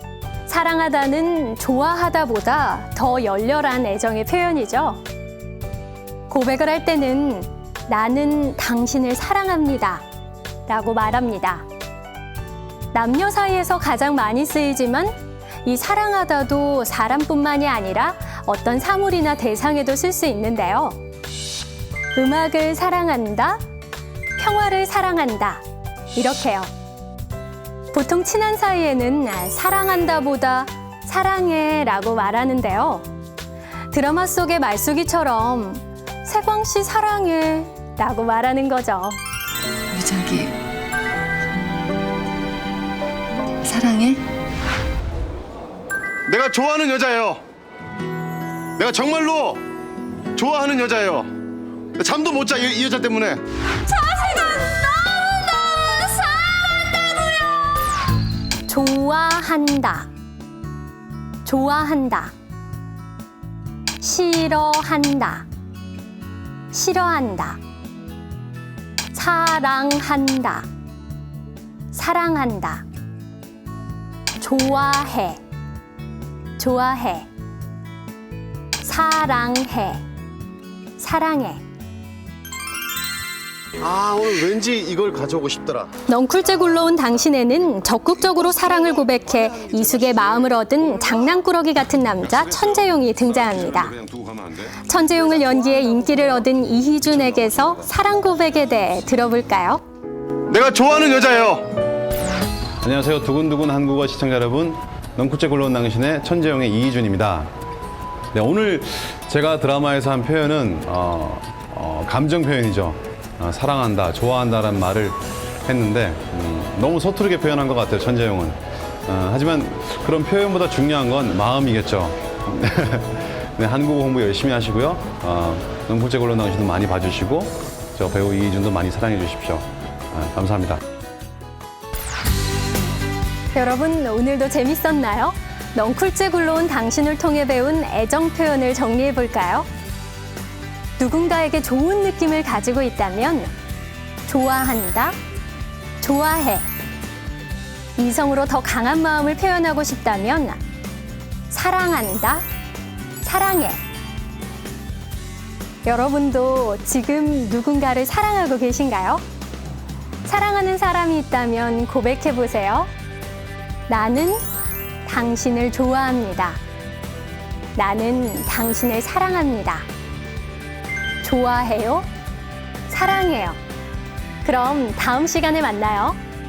사랑하다는 좋아하다보다 더 열렬한 애정의 표현이죠. 고백을 할 때는 나는 당신을 사랑합니다. 라고 말합니다. 남녀 사이에서 가장 많이 쓰이지만 이 사랑하다도 사람뿐만이 아니라 어떤 사물이나 대상에도 쓸 수 있는데요. 음악을 사랑한다, 평화를 사랑한다. 이렇게요. 보통 친한 사이에는 사랑한다 보다 사랑해 라고 말하는데요. 드라마 속의 말숙이처럼 세광 씨 사랑해 라고 말하는 거죠. 우리 자기 사랑해? 내가 좋아하는 여자예요. 내가 정말로 좋아하는 여자예요. 잠도 못 자 이 여자 때문에 좋아한다. 좋아한다. 싫어한다. 싫어한다. 사랑한다. 사랑한다. 좋아해. 좋아해. 사랑해. 사랑해. 아 오늘 왠지 이걸 가져오고 싶더라. 넝쿨째 굴러온 당신에는 적극적으로 사랑을 고백해 이숙의 마음을 얻은 장난꾸러기 같은 남자 천재용이 등장합니다. 천재용을 연기해 인기를 얻은 이희준에게서 사랑 고백에 대해 들어볼까요? 내가 좋아하는 여자예요. 안녕하세요. 두근두근 한국어 시청자 여러분. 넝쿠째 굴러온 당신의 천재영의 이희준입니다. 네, 오늘 제가 드라마에서 한 표현은 어, 어, 감정 표현이죠. 어, 사랑한다, 좋아한다라는 말을 했는데 음, 너무 서투르게 표현한 것 같아요. 천재영은. 어, 하지만 그런 표현보다 중요한 건 마음이겠죠. 네, 한국어 공부 열심히 하시고요. 어, 넝쿠째 굴러온 당신도 많이 봐주시고 저 배우 이희준도 많이 사랑해 주십시오. 어, 감사합니다. 여러분 오늘도 재밌었나요? 넝쿨째 굴러온 당신을 통해 배운 애정 표현을 정리해 볼까요? 누군가에게 좋은 느낌을 가지고 있다면 좋아한다, 좋아해. 이성으로 더 강한 마음을 표현하고 싶다면 사랑한다, 사랑해. 여러분도 지금 누군가를 사랑하고 계신가요? 사랑하는 사람이 있다면 고백해 보세요. 나는 당신을 좋아합니다. 나는 당신을 사랑합니다. 좋아해요? 사랑해요. 그럼 다음 시간에 만나요.